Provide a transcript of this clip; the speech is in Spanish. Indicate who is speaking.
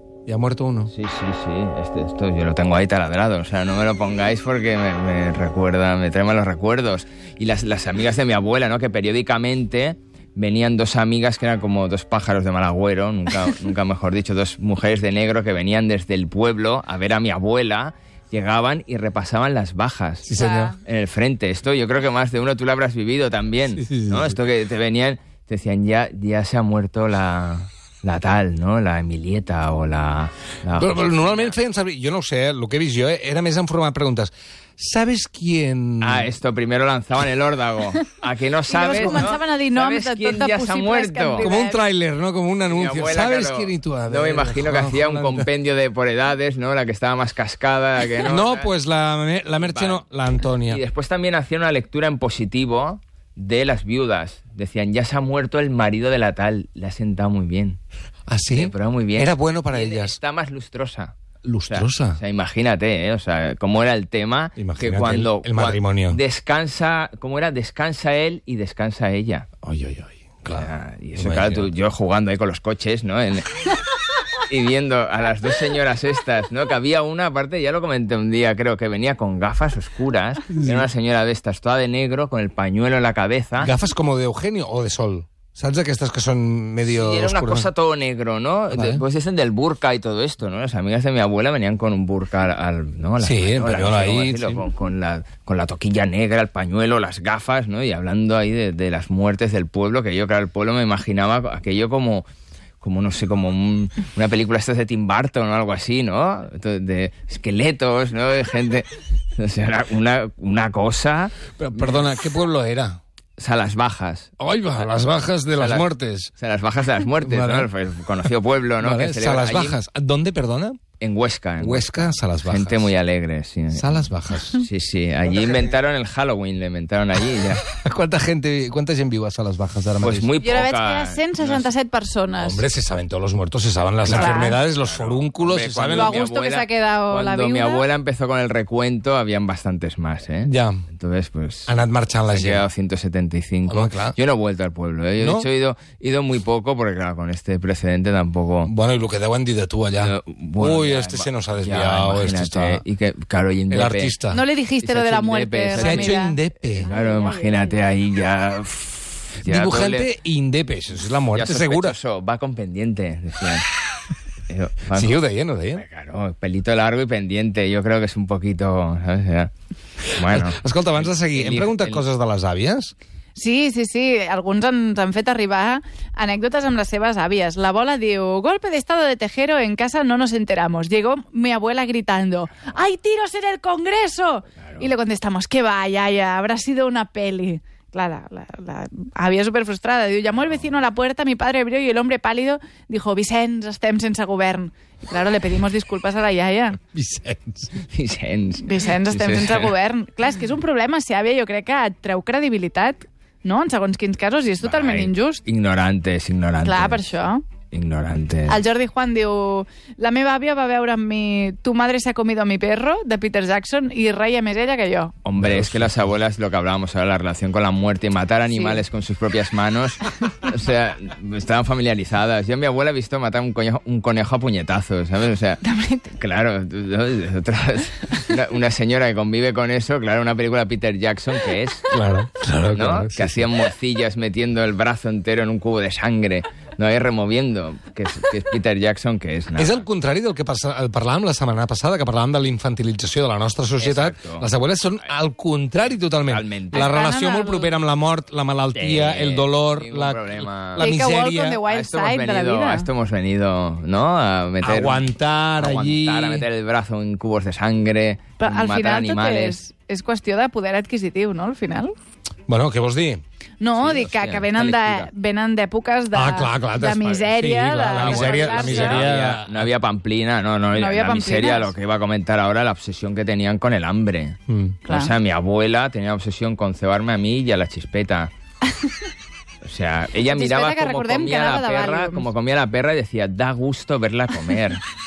Speaker 1: Ya ha muerto uno.
Speaker 2: sí, sí, sí, este- esto yo lo tengo ahí taladrado. O sea, no me lo pongáis porque me, me recuerda, me trae malos recuerdos. Y las, las amigas de mi abuela, ¿no? Que periódicamente venían dos amigas que eran como dos pájaros de mal agüero, nunca, nunca mejor dicho, dos mujeres de negro que venían desde el pueblo a ver a mi abuela, llegaban y repasaban las bajas
Speaker 1: Sí, senyor.
Speaker 3: Ah.
Speaker 2: en el frente. Esto yo creo que más de uno tú lo habrás vivido también, ¿no? Esto que te venían, te decían, ya, ya se ha muerto la, la tal, ¿no? La Emilieta o la... la-
Speaker 1: Però, però normalment feien servir... Jo no ho sé, eh, el que he vist jo eh, era més en forma de preguntes. ¿Sabes quién...?
Speaker 2: Ah, esto primero lanzaban el órdago. A que no sabes,
Speaker 3: comenzaban
Speaker 2: ¿no?
Speaker 3: a dir nombres
Speaker 2: ¿Sabes
Speaker 3: de
Speaker 2: quién
Speaker 3: todas
Speaker 2: ya se ha
Speaker 3: posibles
Speaker 2: muerto?
Speaker 3: candidatas.
Speaker 1: Como un tráiler, ¿no? Como un
Speaker 2: Mi
Speaker 1: anuncio.
Speaker 2: abuela,
Speaker 1: ¿Sabes
Speaker 2: claro,
Speaker 1: quién y tú? A
Speaker 2: No me
Speaker 1: ver,
Speaker 2: imagino que
Speaker 1: Jojo,
Speaker 2: hacía un
Speaker 1: la-
Speaker 2: compendio de por edades, ¿no? La que estaba más cascada, la que no.
Speaker 1: No,
Speaker 2: tal.
Speaker 1: pues la, me- la Merche no, la Antonia.
Speaker 2: Y después también hacían una lectura en positivo de las viudas. Decían, ya se ha muerto el marido de la tal. Le ha sentado muy bien.
Speaker 1: ¿Ah, sí?
Speaker 2: Sí, pero muy bien.
Speaker 1: Era bueno para
Speaker 2: Tiene-
Speaker 1: ellas.
Speaker 2: Está más lustrosa. O sea,
Speaker 1: Lustrosa.
Speaker 2: o sea, imagínate, ¿eh? O sea, cómo era el tema
Speaker 1: Imagínate
Speaker 2: que cuando...
Speaker 1: el- el matrimonio.
Speaker 2: cua- descansa, cómo era, descansa él y descansa ella.
Speaker 1: Oi, oi, oi.
Speaker 2: Ah,
Speaker 1: Clar.
Speaker 2: y eso, claro, tú- yo jugando ahí con los coches, ¿no? En- y viendo a las dos señoras estas, ¿no? Que había una, aparte, ya lo comenté un día, creo, que venía con gafas oscuras. Era una señora de estas, toda de negro, con el pañuelo en la cabeza.
Speaker 1: ¿Gafas como de Eugenio o de Sol? Saps aquestes que són medio...
Speaker 2: Sí, era una
Speaker 1: oscures?
Speaker 2: cosa todo negro, ¿no?
Speaker 1: Vale.
Speaker 2: Después dicen del burka y todo esto, ¿no? Las amigas de mi abuela venían con un burka al, al- ¿no? A la-
Speaker 1: Sí, el
Speaker 2: ¿no? La-
Speaker 1: pañuelo
Speaker 2: no sé
Speaker 1: ahí,
Speaker 2: cómo decirlo,
Speaker 1: sí.
Speaker 2: con, con la, con la toquilla negra, el pañuelo, las gafas, ¿no? Y hablando ahí de, de las muertes del pueblo, que yo, claro, el pueblo me imaginaba aquello como como no sé, como un- una película esta de Tim Burton o algo así, ¿no? De, de esqueletos, ¿no? De gente, o sea, era una, una cosa,
Speaker 1: Però, perdona, què pueblo era?
Speaker 2: o sea, las bajas,
Speaker 1: Ay, va, las bajas de las
Speaker 2: las-
Speaker 1: muertes.
Speaker 2: o sea, las bajas de las muertes,
Speaker 1: Vale.
Speaker 2: ¿no? El, el conocido pueblo, ¿no?
Speaker 1: Vale,
Speaker 2: Que celebra
Speaker 1: Salas
Speaker 2: allí-
Speaker 1: Bajas. ¿Dónde, perdona?
Speaker 2: En Huesca. en
Speaker 1: Huesca, Salas Bajas.
Speaker 2: Gente muy alegre, sí.
Speaker 1: Salas Bajas.
Speaker 2: Sí, sí. Allí inventaron el Halloween, lo inventaron allí. y Ya.
Speaker 1: ¿Cuánta gente, cuánta gent viu a Salas Bajas ara mateix?
Speaker 2: Pues muy
Speaker 3: Jo
Speaker 2: poca.
Speaker 3: la veig que hi ha 167 persones.
Speaker 1: Hombre, se saben todos los muertos, se saben las
Speaker 3: Claro.
Speaker 1: enfermedades, los forúnculos, se saben...
Speaker 3: Lo a
Speaker 2: mi
Speaker 3: gusto que se ha quedado la
Speaker 2: Cuando mi
Speaker 3: viuda.
Speaker 2: abuela empezó con el recuento, habían bastantes más, ¿eh?
Speaker 1: Ja,
Speaker 2: Entonces, pues...
Speaker 1: ha anat marxant la
Speaker 2: He llegado a
Speaker 1: gent.
Speaker 2: 175.
Speaker 1: Home, clar.
Speaker 2: Yo no he vuelto al pueblo, ¿eh? Yo,
Speaker 1: Ah, ¿No?
Speaker 2: de hecho, he ido, he ido muy poco porque, claro, con este precedente tampoco...
Speaker 1: Bueno, i el que deuen dir de tu allà.
Speaker 2: No, Eh, bueno,
Speaker 1: Uy,
Speaker 2: ya,
Speaker 1: este se nos ha
Speaker 2: ya,
Speaker 1: desviado, este
Speaker 2: imagínate. eh,
Speaker 1: está...
Speaker 2: Y que, claro, y en
Speaker 1: El
Speaker 2: DP,
Speaker 1: artista.
Speaker 3: No le dijiste lo de la muerte,
Speaker 2: Se
Speaker 1: Se ha
Speaker 2: ha
Speaker 1: hecho
Speaker 3: Ramira.
Speaker 1: indepe.
Speaker 2: Claro, imagínate ahí ya... ya doble-
Speaker 1: Dibujante indepe, això és la
Speaker 2: Ya
Speaker 1: mort segura.
Speaker 2: sospechoso, va con pendiente, decían. Pero, va
Speaker 1: Sí,
Speaker 2: con-
Speaker 1: ho deien, ho deien.
Speaker 2: Claro, pelito largo y pendiente. Yo creo que es un poquito, ¿sabes? Ya. Bueno.
Speaker 1: Escolta, abans de seguir,
Speaker 2: El-
Speaker 1: hem preguntat
Speaker 2: el-
Speaker 1: coses de les àvies?
Speaker 3: Sí, sí, sí. Alguns ens han fet arribar anècdotes amb les seves àvies. La bola diu, golpe de estado de Tejero, en casa no nos enteramos. Llegó mi abuela gritando, ¡hay tiros en el Congreso! Y le contestamos, que vaya, ya, habrá sido una peli. Claro, la, la, la àvia súper frustrada. Diu, llamó el vecino a la puerta, mi padre abrió y el hombre pálido dijo, Vicenç, estem sense govern. Y claro, le pedimos disculpas a la iaia.
Speaker 1: Vicenç.
Speaker 2: Vicenç.
Speaker 3: Vicenç, estem
Speaker 2: Vicenç.
Speaker 3: sense govern. Clar, és que és un problema ser àvia, jo crec que et treu credibilitat, no?, en segons quins casos, i és totalment
Speaker 2: Ai,
Speaker 3: injust.
Speaker 2: Ignorantes, ignorantes.
Speaker 3: Clar, per això.
Speaker 2: Ignorantes.
Speaker 3: El Jordi Juan diu... La meva àvia va veure amb mi Tu madre se ha comido a mi perro, de Peter Jackson, i reia més ella que jo.
Speaker 2: Hombre, es que las abuelas, lo que hablábamos ahora, la relación con la muerte, matar animales con sus propias manos, o sea, estaban familiarizadas. Yo a mi abuela he visto matar un conejo, un conejo a puñetazos, ¿sabes? O sea, claro, tú- ¿no? Otra- una, una señora que convive con eso, claro, una película de Peter Jackson que es,
Speaker 1: Claro, claro,
Speaker 2: ¿no?
Speaker 1: claro.
Speaker 2: Que
Speaker 1: sí, sí.
Speaker 2: hacían morcillas metiendo el brazo entero en un cubo de sangre, no ahí removiendo, que es, que es Peter Jackson que es. nada.
Speaker 1: És el contrari del que passa, el parlàvem la setmana passada, que parlàvem de la infantilització de la nostra societat.
Speaker 2: Exacto.
Speaker 1: Les abueles són al contrari totalment.
Speaker 2: Totalment.
Speaker 1: La
Speaker 3: Estan
Speaker 1: relació
Speaker 3: en
Speaker 1: molt
Speaker 3: el-
Speaker 1: propera amb la mort, la malaltia,
Speaker 2: Sí,
Speaker 1: el dolor,
Speaker 2: ningún
Speaker 1: la,
Speaker 2: problema.
Speaker 1: la
Speaker 3: Take a walk on
Speaker 1: misèria...
Speaker 3: the wild
Speaker 2: A Ah, esto hemos
Speaker 3: side de la
Speaker 2: venido-
Speaker 3: vida.
Speaker 2: A esto hemos venido, ¿no? A meter,
Speaker 1: Aguantar allí.
Speaker 2: aguantar, a meter el brazo en cubos de sangre,
Speaker 3: Però al
Speaker 2: matar
Speaker 3: final tot és,
Speaker 2: animales.
Speaker 3: és qüestió de poder adquisitiu, no?, al final.
Speaker 1: Bueno, què vols dir?
Speaker 3: No,
Speaker 2: Sí,
Speaker 3: sí, dic que,
Speaker 2: hòstia,
Speaker 3: que venen de-
Speaker 2: una lectura.
Speaker 3: venen d'èpoques de,
Speaker 1: Ah, clar, clar,
Speaker 3: de
Speaker 1: t'espa-
Speaker 3: misèria.
Speaker 1: sí, clar,
Speaker 3: de,
Speaker 1: la misèria- la
Speaker 3: de-
Speaker 1: misèria-
Speaker 2: No había, no había pamplina, no, no,
Speaker 3: había
Speaker 2: la miseria,
Speaker 3: pamplinas.
Speaker 2: lo que iba a comentar ahora, la obsesión que tenían con el hambre.
Speaker 1: Mm.
Speaker 3: Claro.
Speaker 2: O sea, mi abuela tenía obsesión con cebarme a mí y a la chispeta. O sea, ella
Speaker 3: Chispeta
Speaker 2: miraba
Speaker 3: que
Speaker 2: cómo
Speaker 3: recordem que
Speaker 2: comía
Speaker 3: anava
Speaker 2: la
Speaker 3: de
Speaker 2: perra,
Speaker 3: Valium.
Speaker 2: como comía la perra y decía, da gusto verla comer.